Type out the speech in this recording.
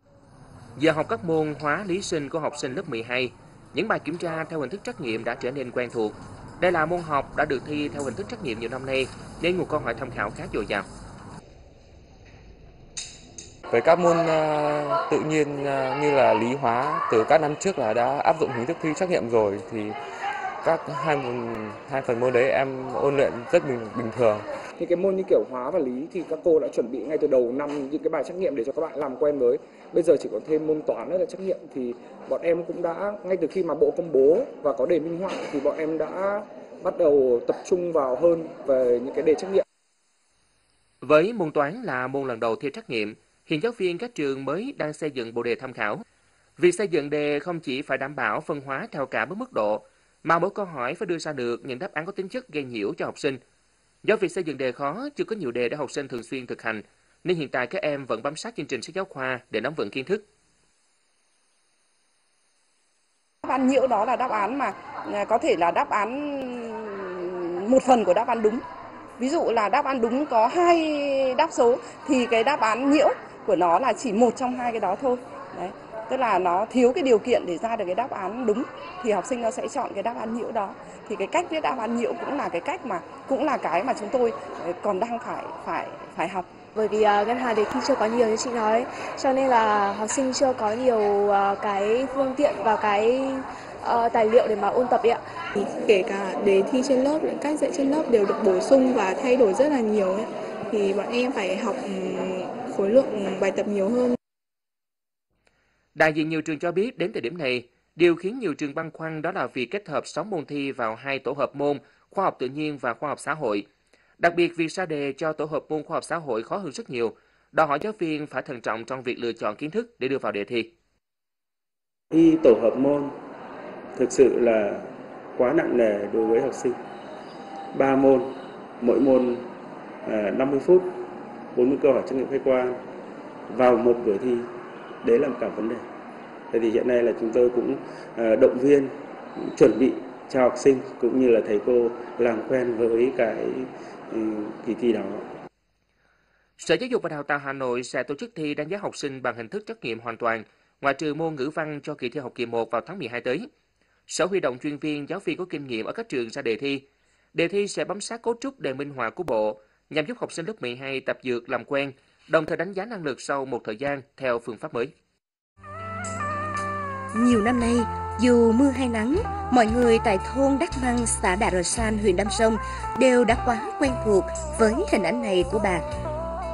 Giờ học các môn hóa lý sinh của học sinh lớp 12, những bài kiểm tra theo hình thức trắc nghiệm đã trở nên quen thuộc. Đây là môn học đã được thi theo hình thức trắc nghiệm nhiều năm nay nên nguồn câu hỏi tham khảo khá dồi dào. Với các môn uh, tự nhiên uh, như là lý hóa từ các năm trước là đã áp dụng hình thức thi trắc nghiệm rồi thì các hai môn hai phần môn đấy em ôn luyện rất bình bình thường. Thì cái môn như kiểu hóa và lý thì các cô đã chuẩn bị ngay từ đầu năm những cái bài trắc nghiệm để cho các bạn làm quen với. Bây giờ chỉ còn thêm môn toán nữa là trắc nghiệm thì bọn em cũng đã ngay từ khi mà bộ công bố và có đề minh họa thì bọn em đã bắt đầu tập trung vào hơn về những cái đề trắc nghiệm. Với môn toán là môn lần đầu thi trắc nghiệm, hiện giáo viên các trường mới đang xây dựng bộ đề tham khảo. Việc xây dựng đề không chỉ phải đảm bảo phân hóa theo cả mức mức độ, mà mỗi câu hỏi phải đưa ra được những đáp án có tính chất gây nhiễu cho học sinh. Do việc xây dựng đề khó, chưa có nhiều đề để học sinh thường xuyên thực hành, nên hiện tại các em vẫn bám sát chương trình sách giáo khoa để nắm vững kiến thức. Đáp án nhiễu đó là đáp án mà à, có thể là đáp án một phần của đáp án đúng. Ví dụ là đáp án đúng có hai đáp số thì cái đáp án nhiễu của nó là chỉ một trong hai cái đó thôi. Đấy tức là nó thiếu cái điều kiện để ra được cái đáp án đúng thì học sinh nó sẽ chọn cái đáp án nhiễu đó thì cái cách viết đáp án nhiễu cũng là cái cách mà cũng là cái mà chúng tôi ờ, còn đang phải phải phải học bởi vì uh, ngân hàng đề thi chưa có nhiều như chị nói cho nên là học sinh chưa có nhiều uh, cái phương tiện và cái uh, tài liệu để mà ôn tập ấy ạ. Kể cả đề thi trên lớp, cách dạy trên lớp đều được bổ sung và thay đổi rất là nhiều ấy. Thì bọn em phải học khối lượng bài tập nhiều hơn. Đại diện nhiều trường cho biết đến thời điểm này, điều khiến nhiều trường băn khoăn đó là việc kết hợp 6 môn thi vào hai tổ hợp môn khoa học tự nhiên và khoa học xã hội. Đặc biệt, việc ra đề cho tổ hợp môn khoa học xã hội khó hơn rất nhiều, đòi hỏi giáo viên phải thận trọng trong việc lựa chọn kiến thức để đưa vào đề thi. Thi tổ hợp môn thực sự là quá nặng nề đối với học sinh. Ba môn, mỗi môn à, 50 phút, 40 câu hỏi trắc nghiệm khách quan vào một buổi thi đấy là một cả vấn đề thế thì hiện nay là chúng tôi cũng ờ, động viên chuẩn bị cho học sinh cũng như là thầy cô làm quen với cái ừ, kỳ thi đó Sở Giáo dục và Đào tạo Hà Nội sẽ tổ chức thi đánh giá học sinh bằng hình thức trắc nghiệm hoàn toàn, ngoại trừ môn ngữ văn cho kỳ thi học kỳ 1 vào tháng 12 tới. Sở huy động chuyên viên, giáo viên có kinh nghiệm ở các trường ra đề thi. Đề thi sẽ bám sát cấu trúc đề minh họa của Bộ nhằm giúp học sinh lớp 12 tập dược làm quen đồng thời đánh giá năng lực sau một thời gian theo phương pháp mới. Nhiều năm nay, dù mưa hay nắng, mọi người tại thôn Đắc Măng, xã Đà Rờ San, huyện Đam Sông đều đã quá quen thuộc với hình ảnh này của bà.